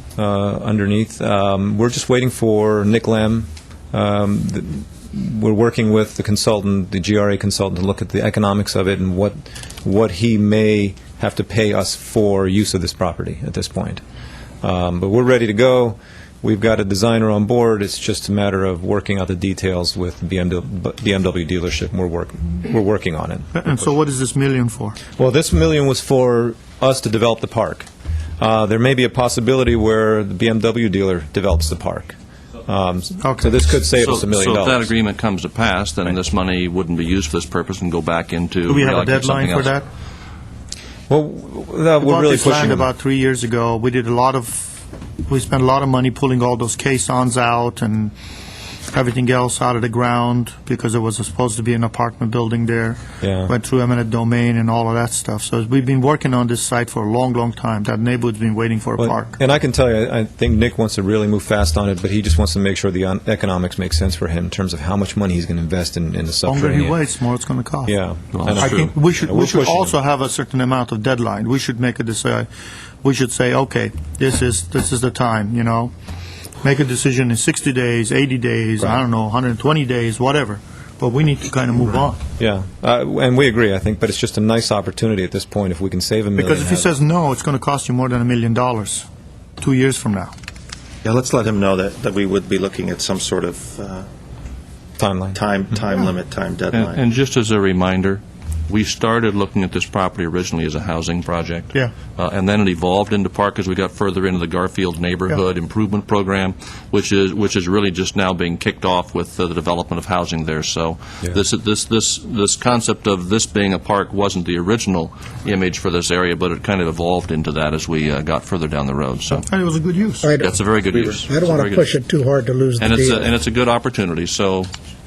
uh, underneath. Um, We're just waiting for Nick Lamb. Um, th- We're working with the consultant, the GRA consultant, to look at the economics of it and what, what he may have to pay us for use of this property at this point. Um, But we're ready to go. We've got a designer on board. It's just a matter of working out the details with BMW dealership, and we're work, we're working on it. And so what is this million for? Well, this million was for us to develop the park. Uh, There may be a possibility where the BMW dealer develops the park. Um, So Okay. this could save So- us a million So if that dollars. agreement comes to pass, then this money wouldn't be used for this purpose and go back into... Do we have a reallocating deadline something for else. that? Well, w- w- that- we're Bought really this land pushing. about three years ago. We did a lot of, we spent a lot of money pulling all those caissons out and everything else out of the ground because it was supposed to be an apartment building there. Yeah. Went through eminent domain and all of that stuff. So we've been working on this site for a long, long time. That neighborhood's been waiting for a Well, park. And I can tell you, I I think Nick wants to really move fast on it, but he just wants to make sure the on- economics make sense for him in terms of how much money he's going to invest in in the Longer subterranean. he waits, more it's going to cost. Yeah. Well, And that's I I- true. think we should, Yeah, we're we should pushing it. also have a certain amount of deadline. We should make a decide, we should say, okay, this is, this is the time, you know? Make a decision in 60 days, 80 days, I don't know, 120 days, whatever, but we need to kind of move on. Yeah, Uh, w- and we agree, I think, but it's just a nice opportunity at this point if we can save a million. Because if he out of it. says no, it's going to cost you more than a million dollars, two years from now. Yeah, let's let him know that, that we would be looking at some sort of uh, Timeline. time, time limit, time And deadline. and just as a reminder, we started looking at this property originally as a housing project. Yeah. Uh, And then it evolved into park as we got further into the Garfield Neighborhood Improvement Program, which is, which is really just now being kicked off with uh, the development of housing there. So Yeah. this, this, this, this concept of this being a park wasn't the original image for this area, but it kind of evolved into that as we uh, got further down the road, so. And it was a good use. I That's don't, a very good use. I don't want to push it too hard to lose the And it's, a- and deal. it's a good opportunity, so